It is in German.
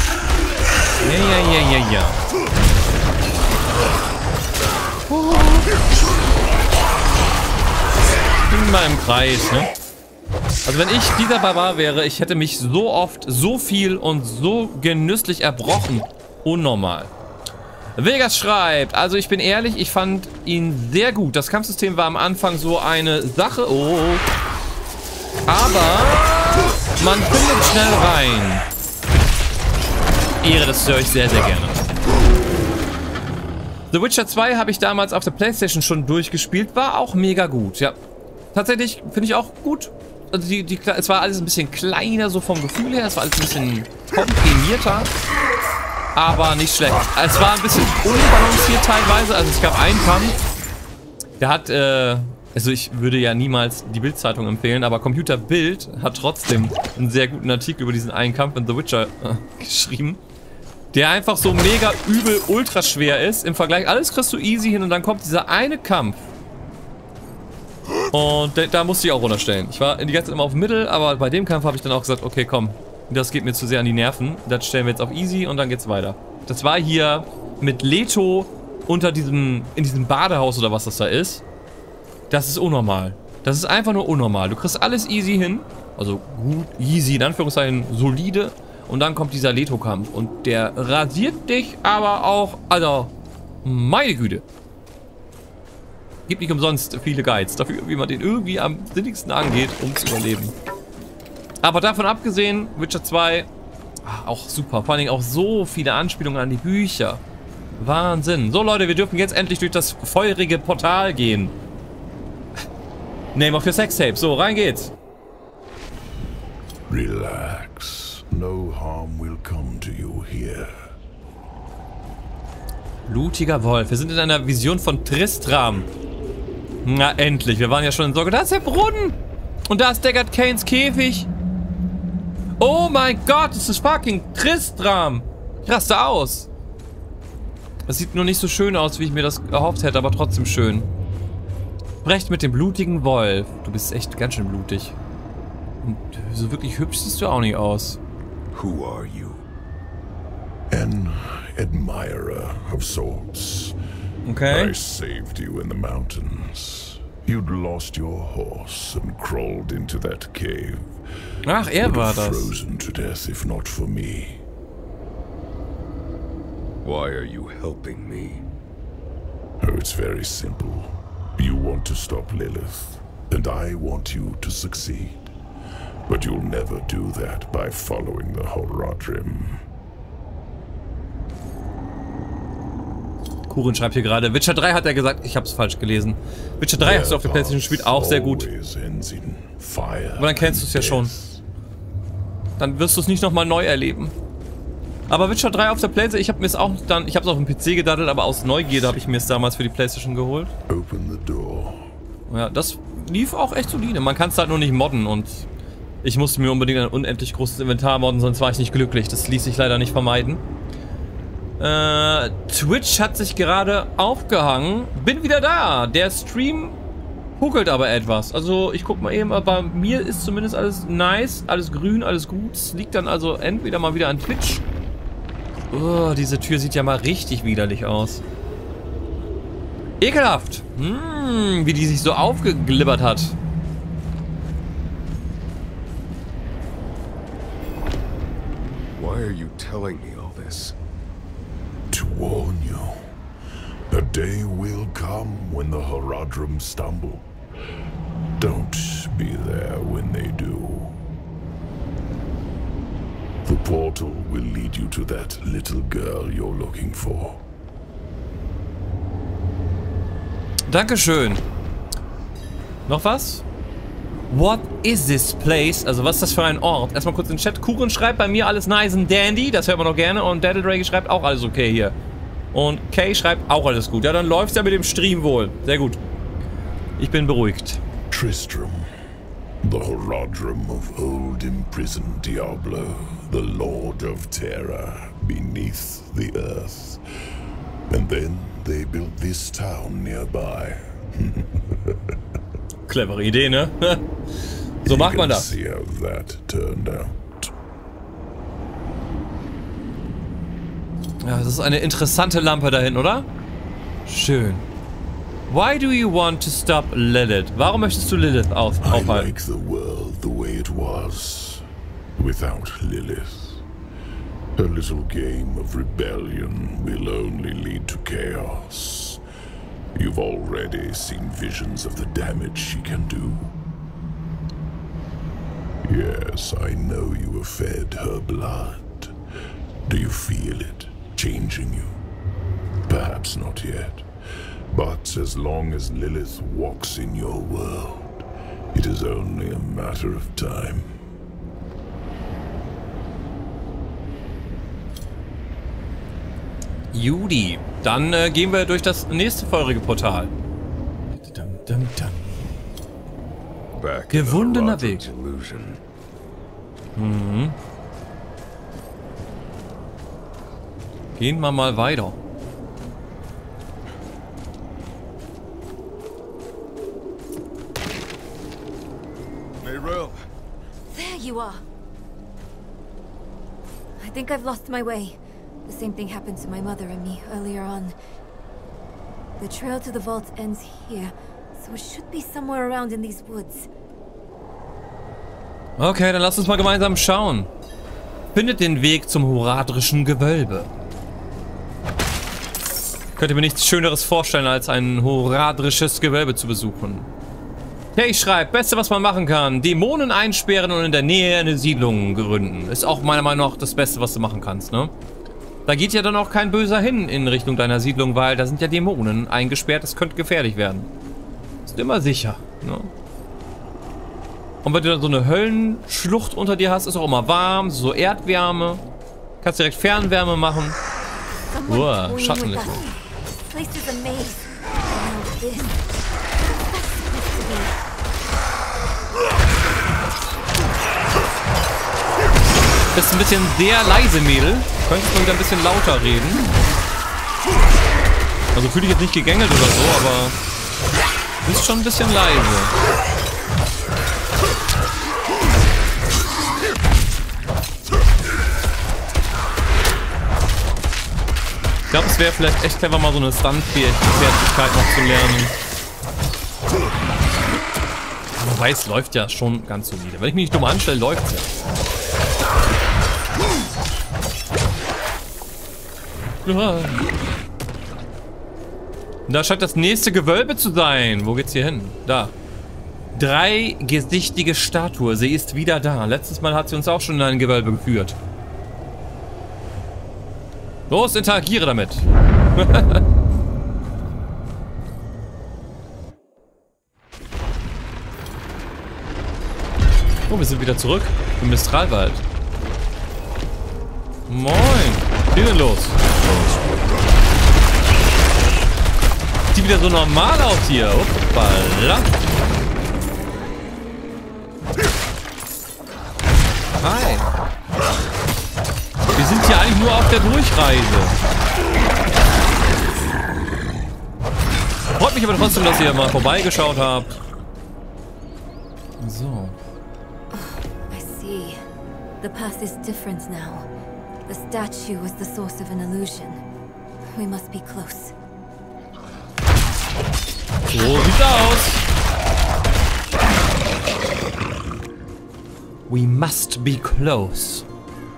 Ja, ja, ja, ja, ja. Immer im Kreis, ne? Also wenn ich dieser Barbar wäre, ich hätte mich so oft, so viel und so genüsslich erbrochen. Unnormal. Vegas schreibt, also ich bin ehrlich, ich fand ihn sehr gut. Das Kampfsystem war am Anfang so eine Sache. Oh. Aber man findet schnell rein. Ehre, das höre ich sehr, sehr gerne. The Witcher 2 habe ich damals auf der Playstation schon durchgespielt. War auch mega gut, ja. Tatsächlich finde ich auch gut. Also die, die, es war alles ein bisschen kleiner so vom Gefühl her. Es war alles ein bisschen komprimierter. Aber nicht schlecht. Es war ein bisschen unbalanciert teilweise. Also es gab einen Kampf. Der hat, äh, also ich würde ja niemals die Bild-Zeitung empfehlen, aber Computer Bild hat trotzdem einen sehr guten Artikel über diesen einen Kampf in The Witcher äh, geschrieben. Der einfach so mega übel ultra schwer ist. Im Vergleich, alles kriegst du easy hin und dann kommt dieser eine Kampf. Und da musste ich auch runterstellen. Ich war die ganze Zeit immer auf Mittel, aber bei dem Kampf habe ich dann auch gesagt, okay, komm, das geht mir zu sehr an die Nerven. Das stellen wir jetzt auf easy und dann geht's weiter. Das war hier mit Leto unter diesem, in diesem Badehaus oder was das da ist. Das ist unnormal. Das ist einfach nur unnormal. Du kriegst alles easy hin. Also gut, easy, in Anführungszeichen solide. Und dann kommt dieser Leto-Kampf. Und der rasiert dich aber auch, also, meine Güte. Gibt nicht umsonst viele Guides dafür, wie man den irgendwie am sinnigsten angeht, um zu überleben. Aber davon abgesehen, Witcher 2, ach, auch super. Vor allen Dingen auch so viele Anspielungen an die Bücher. Wahnsinn. So Leute, wir dürfen jetzt endlich durch das feurige Portal gehen. Name of your Sextape. So, rein geht's. Relax. No harm will come to you here. Blutiger Wolf. Wir sind in einer Vision von Tristram. Na, endlich. Wir waren ja schon in Sorge. Da ist der Brunnen. Und da ist Deckard Kanes Käfig. Oh mein Gott, das ist fucking Tristram. Ich raste aus. Das sieht nur nicht so schön aus, wie ich mir das erhofft hätte, aber trotzdem schön. Brecht mit dem blutigen Wolf. Du bist echt ganz schön blutig. Und so wirklich hübsch siehst du auch nicht aus. Who are you? An admirer of sorts. Okay. I saved you in the mountains. You'd lost your horse and crawled into that cave. Ach, er Would war have das. frozen to death if not for me. Why are you helping me? Oh, it's very simple. You want to stop Lilith, and I want you to succeed. But you'll never do that by following the Horadrim. Kurin schreibt hier gerade. Witcher 3 hat er gesagt. Ich hab's falsch gelesen. Witcher 3 hast du auf der Playstation gespielt. Auch sehr gut. Aber dann kennst du es ja schon. Dann wirst du es nicht nochmal neu erleben. Aber Witcher 3 auf der Playstation, ich habe mir es auch dann, ich habe es auf dem PC gedaddelt, aber aus Neugierde habe ich mir es damals für die Playstation geholt. Open the door. Ja, das lief auch echt solide. Man kann es halt nur nicht modden und ich musste mir unbedingt ein unendlich großes Inventar modden, sonst war ich nicht glücklich. Das ließ sich leider nicht vermeiden. Äh, Twitch hat sich gerade aufgehangen. Bin wieder da. Der Stream huckelt aber etwas. Also ich guck mal eben, bei mir ist zumindest alles nice, alles grün, alles gut. Liegt dann also entweder mal wieder an Twitch. Oh, diese Tür sieht ja mal richtig widerlich aus. Ekelhaft. Hm, wie die sich so aufgeglibbert hat. Why are you telling me all this? Warn you. A day will come when the Horadrim stumble. Don't be there when they do. The portal will lead you to that little girl you're looking for. Dankeschön. Noch was? What is this place? Also was ist das für ein Ort? Erstmal kurz in den Chat. Kuchen schreibt bei mir alles nice and dandy. Das hört man doch gerne. Und Daddle schreibt auch alles okay hier. Und Kay schreibt auch alles gut. Ja, dann läuft's ja mit dem Stream wohl. Sehr gut. Ich bin beruhigt. Tristram, the Horadrim of old imprisoned Diablo, the Lord of Terror beneath the earth. And then they built this town nearby. Clevere Idee, ne? so macht man das. Ja, das ist eine interessante Lampe da hinten, oder? Schön. Why do you want to stop Lilith? Warum möchtest du Lilith auf I aufhalten? like the world the way it was, without Lilith. Her little game of rebellion will only lead to chaos. You've already seen visions of the damage she can do. Yes, I know you have fed her blood. Do you feel it changing you? Perhaps not yet. But as long as Lilith walks in your world, it is only a matter of time. Judy. Dann äh, gehen wir durch das nächste feurige Portal. Dum, dum, dum. Gewundener Weg. illusion. Gehen wir mal weiter. Mayrel, There you are. I think I've lost my way. Same thing happened to my mother and me earlier on. The trail to the vault ends here, so it should be somewhere around in these woods. Okay, dann lass uns mal gemeinsam schauen. Findet den Weg zum horadrischen Gewölbe. Könnte mir nichts Schöneres vorstellen, als ein horadrisches Gewölbe zu besuchen. Hey, schreibt, Beste, was man machen kann. Dämonen einsperren und in der Nähe eine Siedlung gründen. Ist auch meiner Meinung nach das Beste, was du machen kannst, ne? Da geht ja dann auch kein Böser hin in Richtung deiner Siedlung, weil da sind ja Dämonen eingesperrt. Das könnte gefährlich werden. Ist immer sicher, ne? Und wenn du dann so eine Höllenschlucht unter dir hast, ist auch immer warm, so Erdwärme. Kannst direkt Fernwärme machen. Uah, Schattenlicht. Bist ein bisschen sehr leise, Mädel. Könntest mal wieder ein bisschen lauter reden. Also fühle ich jetzt nicht gegängelt oder so, aber bist schon ein bisschen leise. Ich glaube, es wäre vielleicht echt clever, mal so eine Stunt-Fertigkeit noch zu lernen. Wobei, es läuft ja schon ganz solide. Wenn ich mich nicht dumm anstelle, läuft es ja. Da scheint das nächste Gewölbe zu sein. Wo geht's hier hin? Da. Dreigesichtige Statue. Sie ist wieder da. Letztes Mal hat sie uns auch schon in ein Gewölbe geführt. Los, interagiere damit. oh, wir sind wieder zurück im Mistralwald. Moin. Ist denn los? Sieht wieder so normal aus hier. Hoppala. Hi. Wir sind hier eigentlich nur auf der Durchreise. Freut mich aber trotzdem, dass ihr mal vorbeigeschaut habt. So. I see. The path is different now. The statue was the source of an illusion. We must be close. So sieht's aus. We must be close.